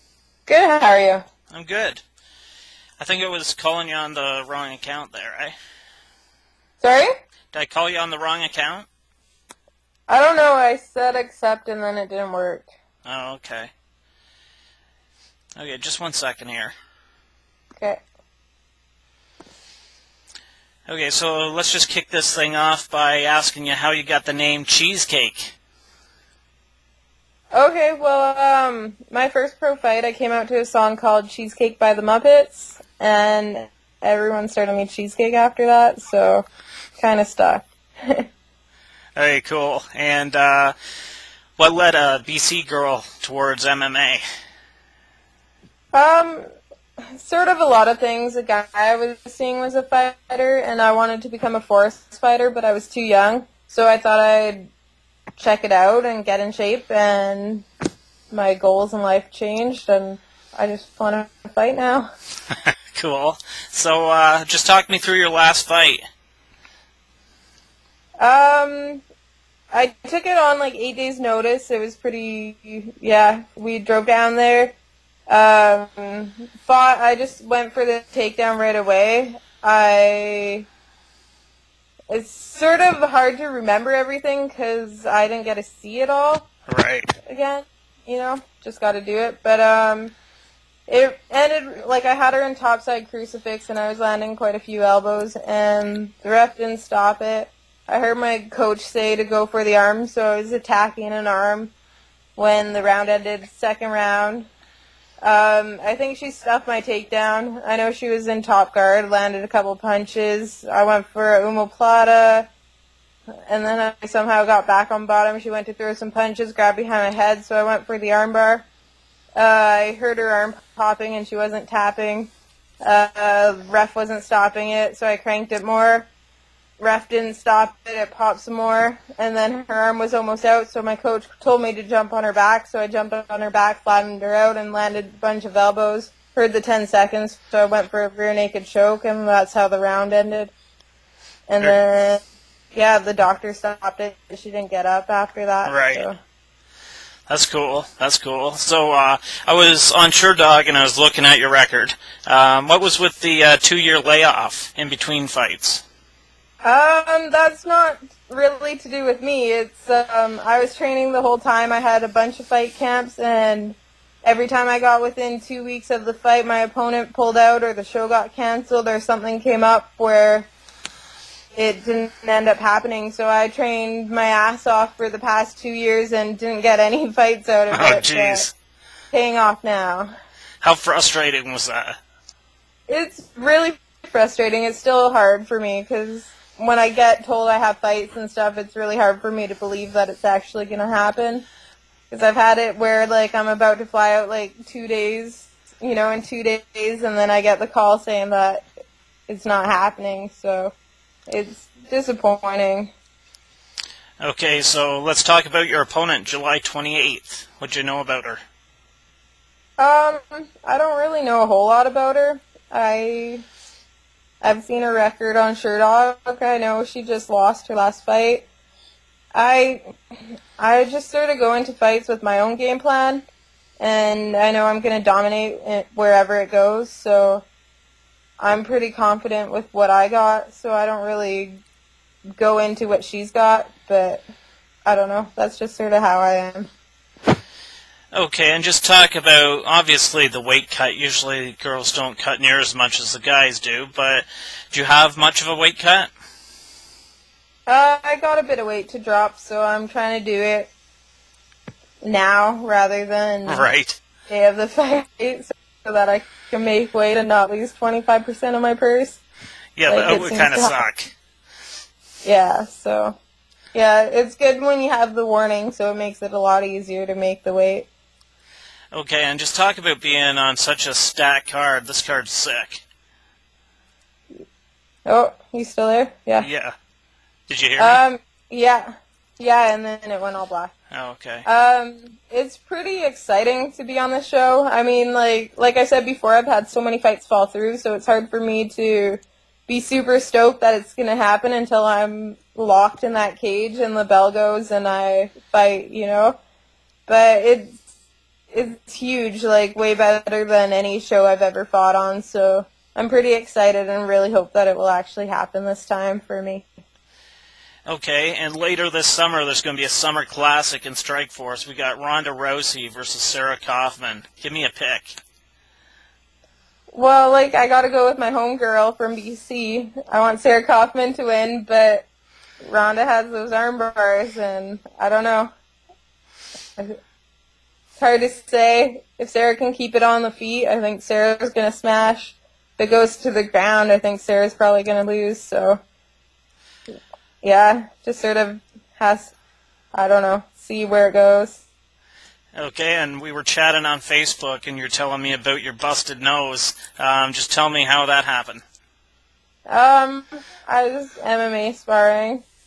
Good, how are you? I'm good. I think I was calling you on the wrong account there, right? Sorry? Did I call you on the wrong account? I don't know, I said accept and then it didn't work. Oh, okay. Okay, just one second here. Okay. Okay, so let's just kick this thing off by asking you how you got the name Cheesecake. Okay, well, um, my first pro fight, I came out to a song called Cheesecake by the Muppets, and everyone started me Cheesecake after that, so kind of stuck. Very cool. And uh, what led a BC girl towards MMA? Um, sort of a lot of things. A guy I was seeing was a fighter, and I wanted to become a forest fighter, but I was too young, so I thought I'd check it out and get in shape, and my goals in life changed, and I just want to fight now. cool. So, uh, just talk me through your last fight. Um, I took it on like eight days' notice. It was pretty, yeah. We drove down there. Um, fought. I just went for the takedown right away. I. It's sort of hard to remember everything because I didn't get to see it all. Right. Again, you know, just got to do it. But um, it ended like I had her in topside crucifix and I was landing quite a few elbows, and the ref didn't stop it. I heard my coach say to go for the arm, so I was attacking an arm when the round ended. Second round, um, I think she stuffed my takedown. I know she was in top guard, landed a couple punches. I went for a omoplata, and then I somehow got back on bottom. She went to throw some punches, grabbed behind my head, so I went for the armbar. Uh, I heard her arm popping and she wasn't tapping. Uh, ref wasn't stopping it, so I cranked it more. Ref didn't stop it, it popped some more, and then her arm was almost out, so my coach told me to jump on her back, so I jumped on her back, flattened her out, and landed a bunch of elbows. Heard the 10 seconds, so I went for a rear naked choke, and that's how the round ended. And then, yeah, the doctor stopped it. She didn't get up after that. Right. So. That's cool. That's cool. So uh, I was on Sherdog and I was looking at your record. Um, what was with the uh, two-year layoff in between fights? Um, that's not really to do with me. It's um, I was training the whole time. I had a bunch of fight camps, and every time I got within two weeks of the fight, my opponent pulled out, or the show got canceled, or something came up where it didn't end up happening. So I trained my ass off for the past two years and didn't get any fights out of Oh, it. jeez. Paying off now. How frustrating was that? It's really frustrating. It's still hard for me because when I get told I have fights and stuff, it's really hard for me to believe that it's actually going to happen. Because I've had it where like I'm about to fly out like two days, you know, in two days, and then I get the call saying that it's not happening. So it's disappointing. Okay, so let's talk about your opponent, July 28th. What'd you know about her? Um, I don't really know a whole lot about her. I I've seen her record on Sherdog. I know she just lost her last fight. I I just sort of go into fights with my own game plan, and I know I'm going to dominate wherever it goes. So I'm pretty confident with what I got. So I don't really go into what she's got, but I don't know. That's just sort of how I am. Okay, and just talk about obviously the weight cut. Usually girls don't cut near as much as the guys do, but do you have much of a weight cut? Uh, I got a bit of weight to drop, so I'm trying to do it now rather than Right. day of the fight, so that I can make weight and not lose 25% of my purse. Yeah, Like, that it would kind of suck. Yeah, so yeah, it's good when you have the warning, so it makes it a lot easier to make the weight. Okay, and just talk about being on such a stacked card. This card's sick. Oh, you still there? Yeah. Yeah. Did you hear me? Um, yeah, yeah, and then it went all black. Oh, okay. Um, it's pretty exciting to be on the show. I mean, like like I said before, I've had so many fights fall through, so it's hard for me to be super stoked that it's gonna happen until I'm locked in that cage and the bell goes and I fight, you know. But it's is huge, like way better than any show I've ever fought on. So I'm pretty excited and really hope that it will actually happen this time for me. Okay, and later this summer there's going to be a summer classic in Strikeforce. We got Ronda Rousey versus Sarah Kaufman. Give me a pick. Well, like I got to go with my homegirl from BC. I want Sarah Kaufman to win, but Ronda has those arm bars, and I don't know. It's hard to say. If Sarah can keep it on the feet, I think Sarah's going to smash. If it goes to the ground, I think Sarah's probably going to lose. So, yeah, just sort of has, I don't know, see where it goes. Okay, and we were chatting on Facebook, and you're telling me about your busted nose. Um, just tell me how that happened. Um, I was MMA sparring,